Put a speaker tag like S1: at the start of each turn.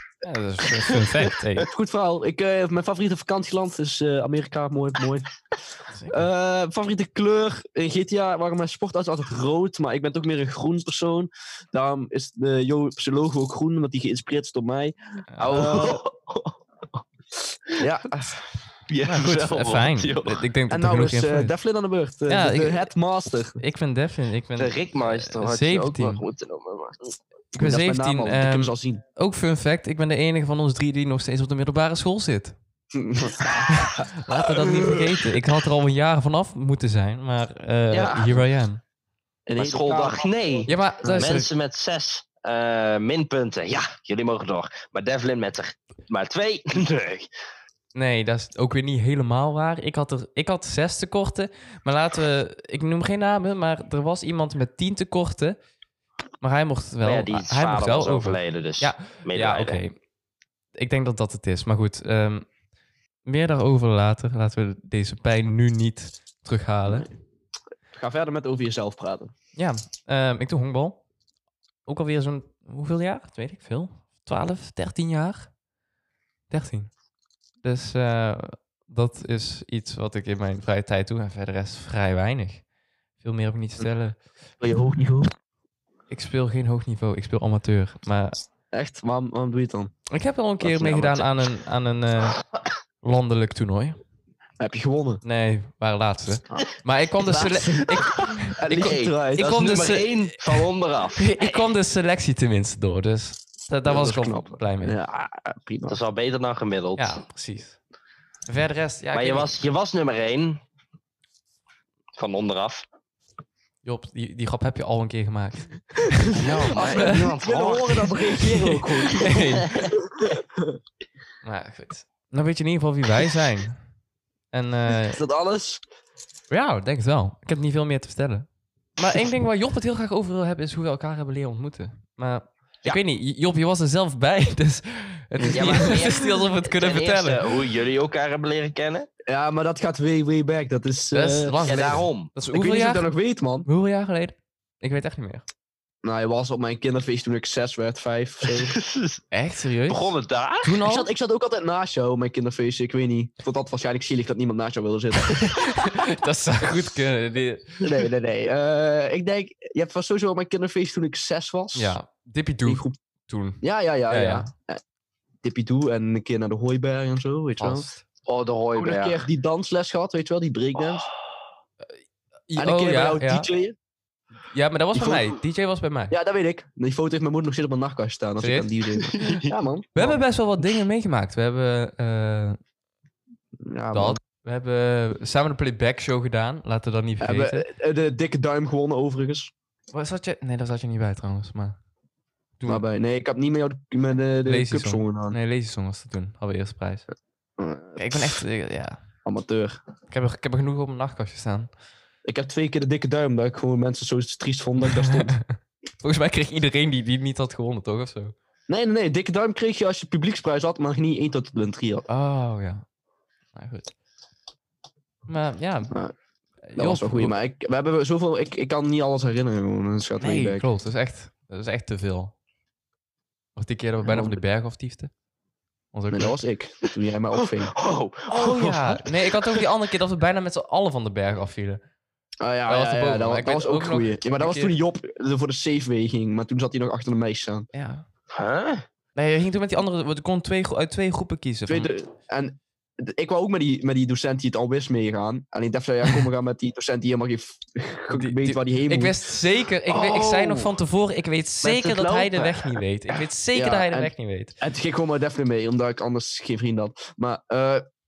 S1: Ja, dat is een fun fact. Hey.
S2: Goed verhaal. Ik, eh, mijn favoriete vakantieland is eh, Amerika. Mooi, mooi. Eh, favoriete kleur in GTA waren mijn sportauto's altijd rood, maar ik ben toch meer een groen persoon. Daarom is de Joopse logo ook groen, want die geïnspireerd is door mij.
S3: Oh,
S2: Ja,
S1: Maar goed,
S3: jezelf,
S1: eh, fijn.
S3: joh.
S1: Ik denk
S2: en
S1: dat er
S2: nou
S1: genoeg
S2: is eh,
S1: info is.
S2: Devlin aan de beurt. eh,
S1: Ja,
S2: de, de
S1: ik-
S2: headmaster.
S1: Ik ben Devin. Ik ben,
S3: De Rickmeister had je ook
S1: 17.
S3: wel moeten noemen. Maar...
S1: ik ben
S2: Dat is mijn naam
S1: 17.
S2: al, dat kunnen
S1: ehm,
S2: ze al zien.
S1: ook fun fact, ik ben de enige van ons drie die nog steeds op de middelbare school zit. Laten we dat niet vergeten. Ik had er al een jaar vanaf moeten zijn, maar eh
S3: Ja.
S1: here I am.
S2: In
S3: Maar schooldag, nee.
S1: Ja, maar luister,
S3: Mensen met zes eh, minpunten. Ja, jullie mogen door. Maar Devlin met er maar twee. Nee.
S1: Nee, dat is ook weer niet helemaal waar. Ik had, er, ik had zes tekorten. Maar laten we... Ik noem geen namen, maar er was iemand met tien tekorten. Maar hij mocht wel,
S3: Maar ja, die
S1: hij mocht
S3: vader
S1: wel
S3: was
S1: over.
S3: overleden, dus
S1: Ja, Ja, oké.
S3: medelijden.
S1: Ik denk dat dat het is. Maar goed, ehm, meer daarover later. Laten we deze pijn nu niet terughalen.
S2: Ga verder met over jezelf praten.
S1: Ja, ehm, ik doe honkbal. Ook alweer zo'n... Hoeveel jaar? Dat weet ik veel. 12, 13 jaar? 13. Dus eh, dat is iets wat ik in mijn vrije tijd doe. En verder rest vrij weinig. Veel meer heb ik niet te vertellen.
S2: Wil je hoog niveau?
S1: Ik speel geen hoog niveau. Ik speel amateur. Maar
S2: Echt? Waarom, waarom doe je het dan?
S1: ik heb al een
S3: Dat is
S1: keer
S3: een
S1: meegedaan aan een, aan een eh, landelijk toernooi.
S2: Heb je gewonnen? Ah.
S1: Nee, we waren laatste. Maar ik kwam de, sele- ik,
S2: Ik,
S3: least you
S1: Ah. ik
S3: Dat
S1: kwam
S3: is
S1: dus,
S3: nummer
S1: eh,
S3: één van onderaf.
S1: ik kwam de selectie tenminste door. Dus da- daar
S2: Ja,
S1: was
S2: dat
S1: ik al
S2: is knap.
S1: blij mee.
S2: Ja, prima.
S3: Dat is al beter dan gemiddeld.
S1: Ja, precies. Verder rest. Ja, ik
S3: maar je
S1: weet
S3: was, je was nummer één. Van onderaf.
S1: niet. Job, die, die grap heb je al een keer gemaakt.
S3: Nou,
S2: maar
S3: niemand
S2: willen
S1: Oh.
S2: horen dat reageren ook goed.
S1: Nee. maar goed. Dan weet je in ieder geval wie wij zijn. En eh,
S2: Is dat alles?
S1: ja, ik denk het wel. Ik heb niet veel meer te vertellen. Maar één ding waar Job het heel graag over wil hebben, is hoe we elkaar hebben leren ontmoeten. Maar ik
S3: Ja.
S1: weet niet, Job, je was er zelf bij, dus het is,
S3: Ja,
S1: niet,
S3: maar
S1: het
S3: eerst-
S1: is niet alsof we het kunnen
S3: Ten eerste,
S1: vertellen.
S3: hoe jullie elkaar hebben leren kennen.
S2: Ja, maar dat gaat way, way back. Dat is...
S1: Dat is
S2: eh,
S1: lang
S3: En
S1: geleden.
S3: daarom.
S1: Dat is
S2: ik
S1: hoeveel
S2: weet niet of ik
S1: jaar,
S2: dat nog weet, man.
S1: hoeveel jaar geleden? Ik weet echt niet meer.
S2: Nou, hij was op mijn kinderfeest toen ik zes werd, vijf of zo.
S1: Echt, serieus?
S3: Begon het daar?
S1: Toen
S2: ik,
S1: al?
S2: zat, ik zat ook altijd naast jou op mijn kinderfeest. Ik weet niet. Ik vond dat waarschijnlijk zielig dat niemand naast jou wilde zitten.
S1: dat zou goed kunnen. Die-
S2: nee, nee, nee. Eh, ik denk... Je hebt was sowieso op mijn kinderfeest toen ik zes was.
S1: Ja, Dippy
S2: Die
S1: Doe
S2: groep.
S1: toen.
S2: Ja, ja, ja.
S1: Ja,
S2: ja,
S1: ja.
S2: Eh, Tippy Doe en een keer naar de hooiberg en zo, weet je wel.
S1: Vast.
S3: Oh, de
S2: Ook nog een
S3: hooiberg.
S2: keer die dansles gehad, weet je wel, die breakdance.
S3: Oh.
S2: en een keer bij jou
S1: ja.
S2: DJ'en.
S1: Ja, maar dat was
S2: Die
S1: bij mij. DJ was bij mij.
S2: Ja, dat weet ik. Die foto heeft mijn moeder nog steeds op mijn nachtkast staan. Als ik aan die denk. Ja, man.
S1: We hebben best wel wat dingen meegemaakt. We hebben eh,
S2: Ja, man.
S1: dat. We hebben samen de playback show gedaan. Laten we dat niet
S2: We
S1: vergeten.
S2: hebben eh, de dikke duim gewonnen, overigens.
S1: Waar zat je? Nee, daar zat je niet bij trouwens. Maar toen.
S2: Maar bij, nee, ik heb niet met jou de, met eh, de, de
S1: Lazy
S2: cup
S1: song.
S2: zongen aan.
S1: Nee, Lazy Song was dat toen. Hadden we eerste prijs. Ik ben echt. eh, ja.
S2: Amateur.
S1: Ik heb, er, ik heb er genoeg op mijn nachtkastje staan.
S2: Ik heb twee keer de dikke duim dat ik gewoon mensen zo triest vond dat ik daar stond.
S1: Volgens mij kreeg iedereen die, die niet had gewonnen, toch? Of zo.
S2: Nee, nee, nee. Dikke duim kreeg je als je publieksprijs had, maar niet 1 tot een 3 had.
S1: Oh ja. Nou goed. Maar ja.
S2: dat
S1: Job,
S2: Dat was wel goed.
S1: hoe-
S2: Maar ik, we hebben zoveel... Ik, ik kan niet alles herinneren gewoon. Dat gaat
S1: Nee,
S2: nee, back.
S1: klopt. Dat is echt, dat is echt te veel. Was die keer dat we bijna van de berg aftiefden? Was ook
S2: Nee,
S1: leuk.
S2: dat was ik. Toen jij mij opving. Ah
S3: Oh,
S1: Oh ja. Nee, ik had ook die andere keer dat we bijna met z'n allen van de berg afvielen.
S2: Ah, ja, ja,
S1: was
S2: ja,
S1: erboven,
S2: dat,
S1: maar
S2: was,
S1: ik
S2: dat
S1: weet
S2: was ook
S1: ook
S2: een
S1: nog
S2: goeie. Ja, maar dat was
S1: een
S2: toen Job eh, voor de safe way ging. Maar toen zat hij nog achter de meisje staan.
S1: Ja.
S3: Huh?
S1: Nee, je ging toen met die andere... We konden twee, gro- uit twee groepen kiezen. van-
S2: Tweede, en d- ik wou ook met die, met die docent die het al wist meegaan. En ik dacht, ja, kom, we gaan met die docent die helemaal geen... f-
S1: Die-
S2: weet
S1: die-
S2: waar die heen
S1: Ik
S2: moet.
S1: wist zeker... Ik, we- ik zei nog
S3: Oh.
S1: van tevoren, ik weet zeker
S3: het
S1: dat hij de
S3: lopen.
S1: weg niet weet. Ik weet zeker
S2: Ja,
S1: dat hij de
S2: en-
S1: weg niet weet.
S2: En toen ging ik gewoon met Daphne mee, omdat ik anders geen vriend had. Maar eh,